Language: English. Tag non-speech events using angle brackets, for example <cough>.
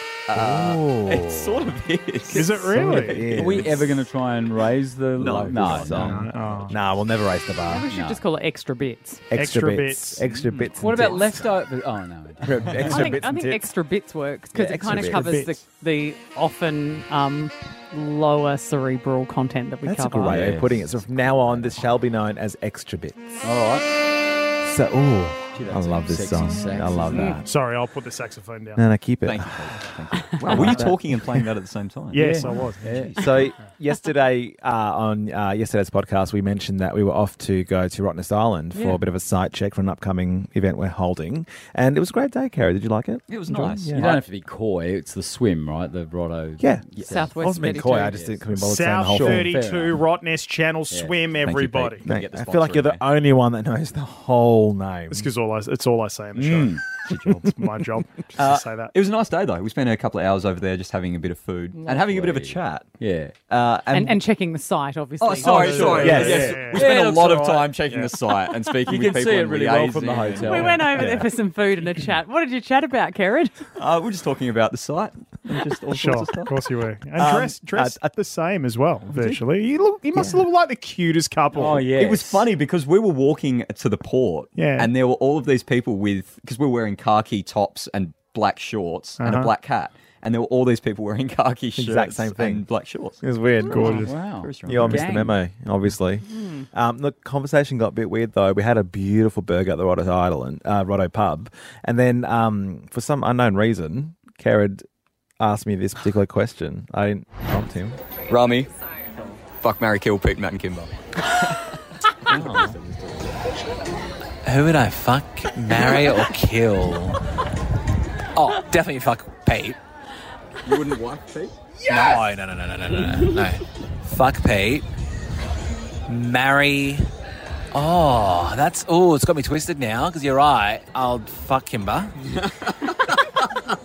It sort of is. Is it really? Are we ever going to try and raise the No, lo- no, no, no. Oh. Nah, we'll never raise the bar. We should just call it extra bits. Extra, Extra bits. bits. Extra Mm. bits. What and about tits. leftover? Oh no. <laughs> extra I think, bits I and think tits. extra bits works because Yeah, it kind of extra covers the, bits. the often um, lower cerebral content that we That's a cover. good way Yes. of putting it. So from now on, this shall be known as extra bits. All right. So, ooh, Gee, I that's love this sexy song. sax, I love isn't it? that. Sorry, I'll put the saxophone down. No, no, keep it. Thank you. Cody. Thank you. Wow, were you talking and playing that at the same time? Yes, I was. So yesterday uh, on uh, yesterday's podcast, we mentioned that we were off to go to Rottnest Island for a bit of a site check for an upcoming event we're holding, and it was a great day. Carrie, did you like it? It was Enjoy? nice. You don't have to be coy. It's the swim, right? The Rotto. Yeah. I Southwest wasn't being 32. coy. I just didn't couldn't be bothered saying the South whole thing. 32 Fair enough. Rottnest Channel Swim, you, everybody. Pete. Thank- Get the I sponsor feel like you're in the only one that knows the whole name. <laughs> It's because all I, it's all I say in the show. <laughs> it's my job just to say that. It was a nice day though. We spent a couple of hours over there just having a bit of food and having a bit of a Lovely. chat. Yeah. Uh, and, And, and checking the site, obviously. oh, sorry, sure. sorry. Yes. yes. Yeah, yeah, We yeah. spent Yeah, a lot that's of all right. time checking the site and speaking You with can people see it and really well liaising from the and- hotel. We went over there for some food <laughs> and a chat. What did you chat about, Karen? Uh, we're just talking about the site and just all Sure, sorts of of stuff. course you were. And Um, dressed, dressed uh, uh, the same as well, virtually. You, look, you must look like the cutest couple. Oh yeah. It was funny because we were walking to the port, Yeah. and there were all of these people with because we were wearing khaki tops and black shorts and a black hat, and there were all these people wearing <laughs> khaki shirts, Exact same thing. and black shorts. It was weird. Gorgeous. Wow. Very strong. You all missed the Gang. memo, obviously. Hmm. Um, look, conversation got a bit weird though. We had a beautiful burger at the Rotto Island, uh, Rotto Pub, and then um, for some unknown reason, Carrad asked me this particular question. I didn't prompt him. Rami, fuck Mary, kill Pete, Matt, and Kimber. Who would I fuck, marry, or <laughs> kill? Oh, definitely fuck Pete. You wouldn't want Pete. Oh, No, no, no, no, no, no, no, no. Fuck Pete. Marry. Oh, that's. Oh, it's got me twisted now because you're right. I'll fuck Kimber.